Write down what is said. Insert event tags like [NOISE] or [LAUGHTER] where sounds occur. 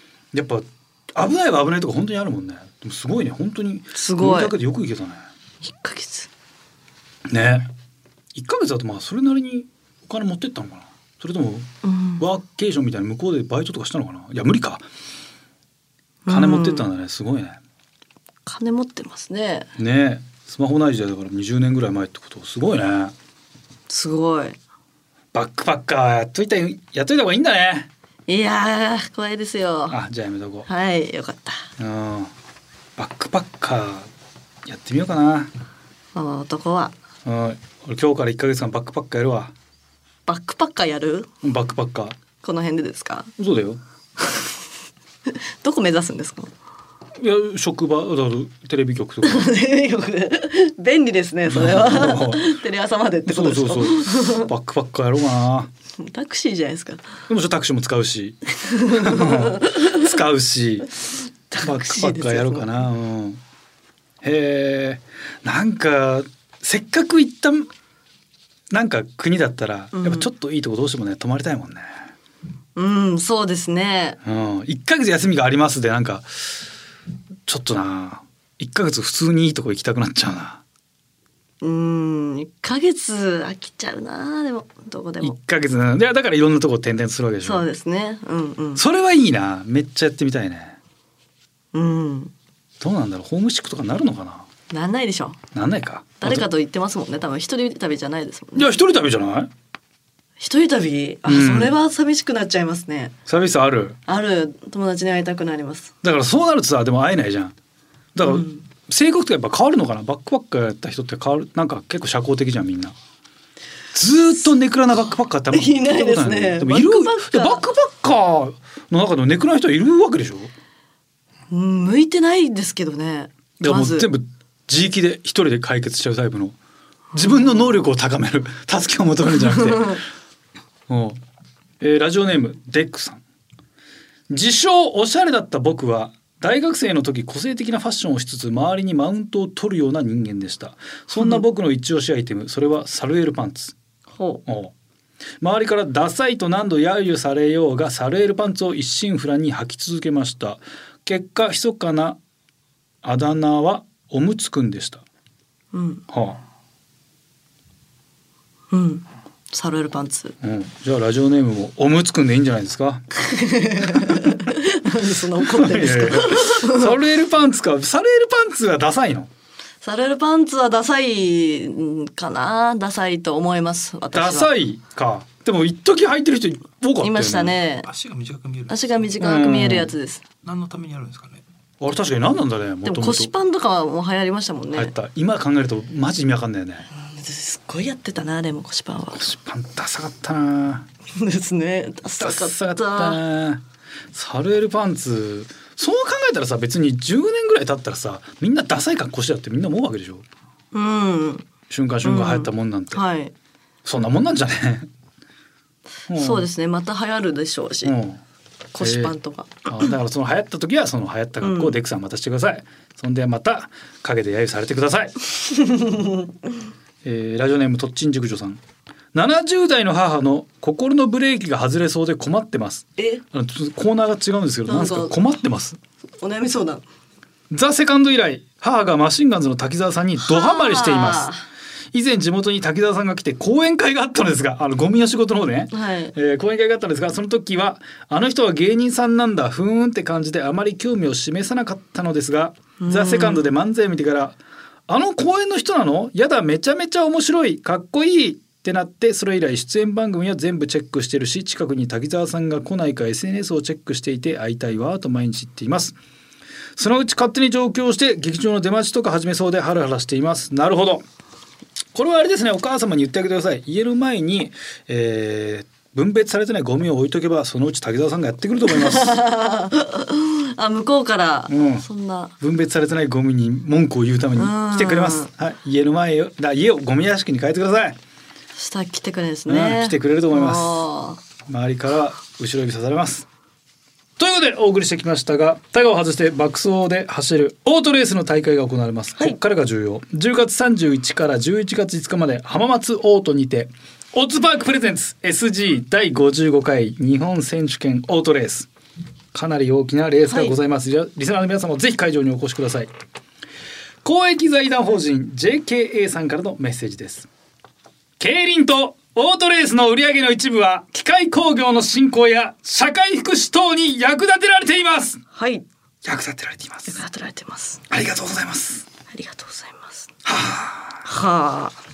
やっぱ危ないは危ないとか本当にあるもんねでもすごいね本当にすごい乗るだけでよく行けたね一ヶ月ね1ヶ月だとまあそれなりにお金持ってったのかなそれともうんワーケーションみたいな向こうでバイトとかしたのかないや無理か金持ってったんだねすごいね金持ってますねねスマホない時代だから20年ぐらい前ってことすごいねすごいバックパッカーやっといたやっといた方がいいんだねいやー怖いですよあじゃあやめとこうはいよかったうんバックパッカーやってみようかな。まあまあ男はうん、俺今日から1ヶ月間バックパッカーやるわ。バックパッカーやるバックパッカー。この辺でですかそうだよ。どこ目指すんですかいや職場だからテレビ [LAUGHS] 局とか。便利ですねそれはそうテレ朝までってこそとうですそうかそう。バックパッカーやろうかな。タクシーじゃないですかでもちょっとタクシーも使う [LAUGHS] し、使うし、バッククシパッーですよカーやろうかな。うん、へえ、なんかせっかく行ったなんか国だったら、うんやっぱちょっといいとこどうしてもね泊まりたいもんね。うんそうですねうん、1ヶ月休みがありますでなんかちょっとな1ヶ月普通にいいとこ行きたくなっちゃうなうん1ヶ月飽きちゃうなでもどこで1もヶ月ないやだからいろんなとこ転々とするわけでしょそうですねうんうんそれはいいなめっちゃやってみたいねうんどうなんだろうホームシックとかなるのかななんないでしょなんないか誰かとと言ってますもんね多分一人旅じゃないですもんいねや一人旅じゃない一人旅あ、うんそれは寂しくなっちゃいますねサービスあるある友達に会いたくなりますだからそうなるとさでも会えないじゃんだから、うん性格とかやっぱ変わるのかなバックパッカーやった人って変わるなんか結構社交的じゃんみんなずーっとネクラなバックパッカーってあんまい [LAUGHS] ないです聞たことないねでもいるババッックパッカークパッカーの中でもネクラな人はいるわけでしょうん向いてないですけどねだからまもうず全部自力で一人で解決しちゃうタイプの自分の能力を高める [LAUGHS] 助けを求めるんじゃな [LAUGHS] くてうんえーラジオネームデックさん自称おしゃれだった僕は大学生の時個性的なファッションをしつつ周りにマウントを取るような人間でしたそんな僕の一押しアイテムそれはサルエルパンツほおう周りからダサいと何度揶揄されようがサルエルパンツを一心不乱に履き続けました結果密かなあだ名はおむつくんでした、ううんはうんサルエルパンツ [LAUGHS] あうん、じゃあラジオネームもおむつくんでいいんじゃないですかなんでそんな怒ってるんですかいやいやいやサルエルパンツかサルエルパンツがダサいのサルエルパンツはダサいんかなダサいと思います私はダサいかでも一時履いてる人多かったよねいましたね足が短く見える。足が短く見えるやつです何のためにあるんですかね。あれ確かに何なんだねもでともも腰とパンとかはもう流行りましたもん流ね行った今考えるとマジ意味わかんないよねすっごいやってたなでも腰パンは [LAUGHS] 腰パンダサかったなですねダサダかサかっったたねサルエルパンツそう考えたらさ別に10年ぐらい経ったらさみんなダサい格好してたってみんな思うわけでしょうん瞬間瞬間流行ったもんなんて、はいそんなもんなんじゃね、、[LAUGHS] そうですすねまた流行るでしょうしうん、腰パンとかあだからその流行った時はその流行った格好うをんデクさんまたしてください、そんでまた陰で揶揄されてくだ [LAUGHS] さい、えーラジオネームとっちん塾女さん70代の母の心のブレーキが外れそうで困ってますえあのちょっとコーナーが違うんですけどななんんかですか困ってますお悩み相談ザ・セカンド以来母がマシンガンズの滝沢さんにドハマりしています以前地元に滝沢さんが来て講演会があったのですがあのゴミの仕事の方でね、はいえー講演会があったのですがその時はあの人は芸人さんなんだふーんって感じであまり興味を示さなかったのですが「ザ・セカンドで漫才を見てから「あの講演の人なのやだめちゃめちゃ面白いかっこいい!」ってなってそれ以来出演番組は全部チェックしてるし近くに滝沢さんが来ないか SNS をチェックしていて会いたいわと毎日言っています。そのうち勝手に上京して劇場の出待ちとか始めそうでハラハラしています。なるほど。これはあれですね。お母様に言ってあげてください。言える前に、えー分別されてないゴミを置いとけばそのうち滝沢さんがやってくると思います。あ向こうからうんそんな分別されてないゴミに文句を言うために来てくれます。はい、言える前よだ家をゴミ屋敷に変えてください。下来てくれるんですねうん来てくれると思いますあー周りからは後ろ指さされます。ということでお送りしてきましたがタイガーを外して爆走で走るオートレースの大会が行われます、はいここからが重要10月31から11月5日まで浜松オートにてオッズパークプレゼンツ SG 第55回日本選手権オートレースかなり大きなレースがございます、じゃあリスナーの皆さんもぜひ会場にお越しください公益財団法人 JKA さんからのメッセージです競輪とオートレースの売り上げの一部は機械工業の振興や社会福祉等に役立てられていますはい役立てられています働いてますありがとうございますありがとうございますはあ